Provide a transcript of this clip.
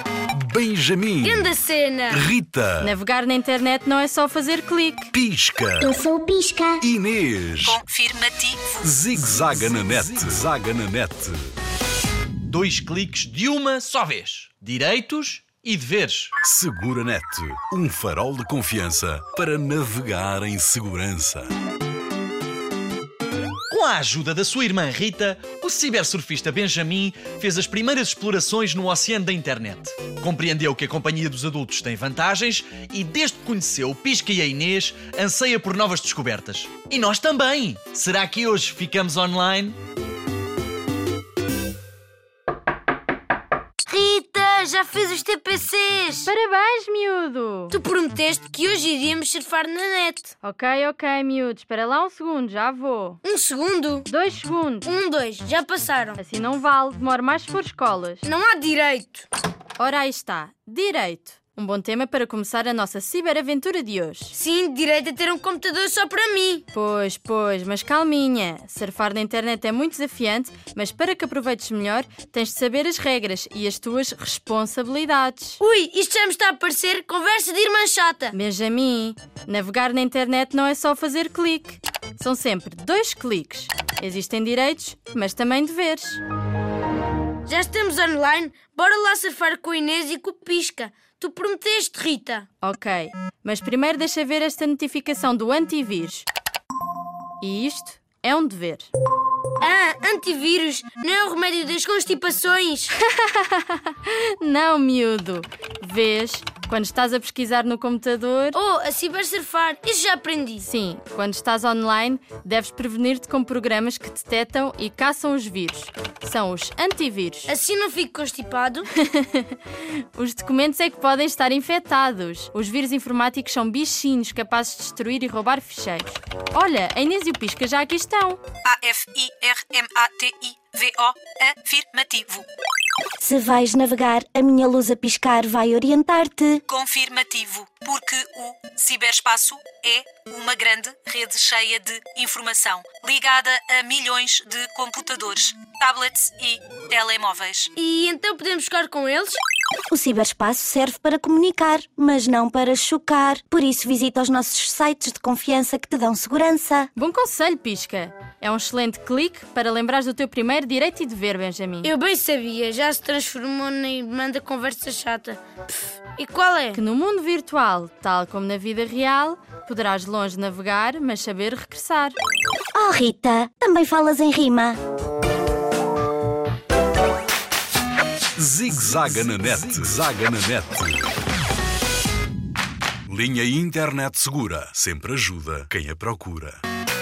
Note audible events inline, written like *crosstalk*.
Benjamin, Grande cena! Rita, Navegar na internet não é só fazer clique. Pisca, Eu sou o Pisca. Inês. Confirmativo. Zigzaga na net, zaga na net. Dois cliques de uma só vez. Direitos e deveres. Segura net, um farol de confiança para navegar em segurança. Com a ajuda da sua irmã Rita, o cibersurfista Benjamin fez as primeiras explorações no oceano da internet. Compreendeu que a companhia dos adultos tem vantagens e, desde que conheceu o Pisca e a Inês, anseia por novas descobertas. E nós também! Será que hoje ficamos online? Rita, já fez os TPCs! Parabéns, miúdo! Tu prometeste que hoje iríamos surfar na net. Ok, ok, miúdo, espera lá um segundo, já vou. Um segundo? Dois segundos. Um, dois, já passaram. Assim não vale, demora mais se for escolas. Não há direito. Ora, aí está. Direito. Um bom tema para começar a nossa ciberaventura de hoje. Sim, direito a ter um computador só para mim. Pois, pois, mas calminha. Surfar na internet é muito desafiante, mas para que aproveites melhor, tens de saber as regras e as tuas responsabilidades. Ui, isto já me está a parecer conversa de irmã chata. Benjamin, navegar na internet não é só fazer clique. São sempre dois cliques. Existem direitos, mas também deveres. Já estamos online, bora lá surfar com a Inês e com o Pisca. Tu prometeste, Rita. Ok, mas primeiro deixa ver esta notificação do antivírus. E isto é um dever. Ah, antivírus, não é o remédio das constipações? *laughs* Não, miúdo. Vês, quando estás a pesquisar no computador. oh, a cibersurfar, isso já aprendi. Sim, quando estás online, deves prevenir-te com programas que detectam e caçam os vírus. São os antivírus. Assim não fico constipado. Os documentos é que podem estar infectados. Os vírus informáticos são bichinhos capazes de destruir e roubar ficheiros. Olha, a Inês e o Pisca já aqui estão. A-F-I-R-M-A-T-I-V-O. Afirmativo. Se vais navegar, a minha luz a piscar vai orientar-te. Confirmativo. Porque o ciberespaço é uma grande rede cheia de informação, ligada a milhões de computadores, tablets e telemóveis. E então podemos jogar com eles? O ciberespaço serve para comunicar, mas não para chocar. Por isso, visita os nossos sites de confiança que te dão segurança. Bom conselho, Pisca. É um excelente clique para lembrares do teu primeiro direito e dever, Benjamin. Eu bem sabia, já se transformou na irmã da conversa chata. Pff, e qual é? Que no mundo virtual, tal como na vida real, poderás longe navegar, mas saber regressar. Oh, Rita, também falas em rima. Zigzaga na net, zaga na net. Linha Internet Segura sempre ajuda quem a procura.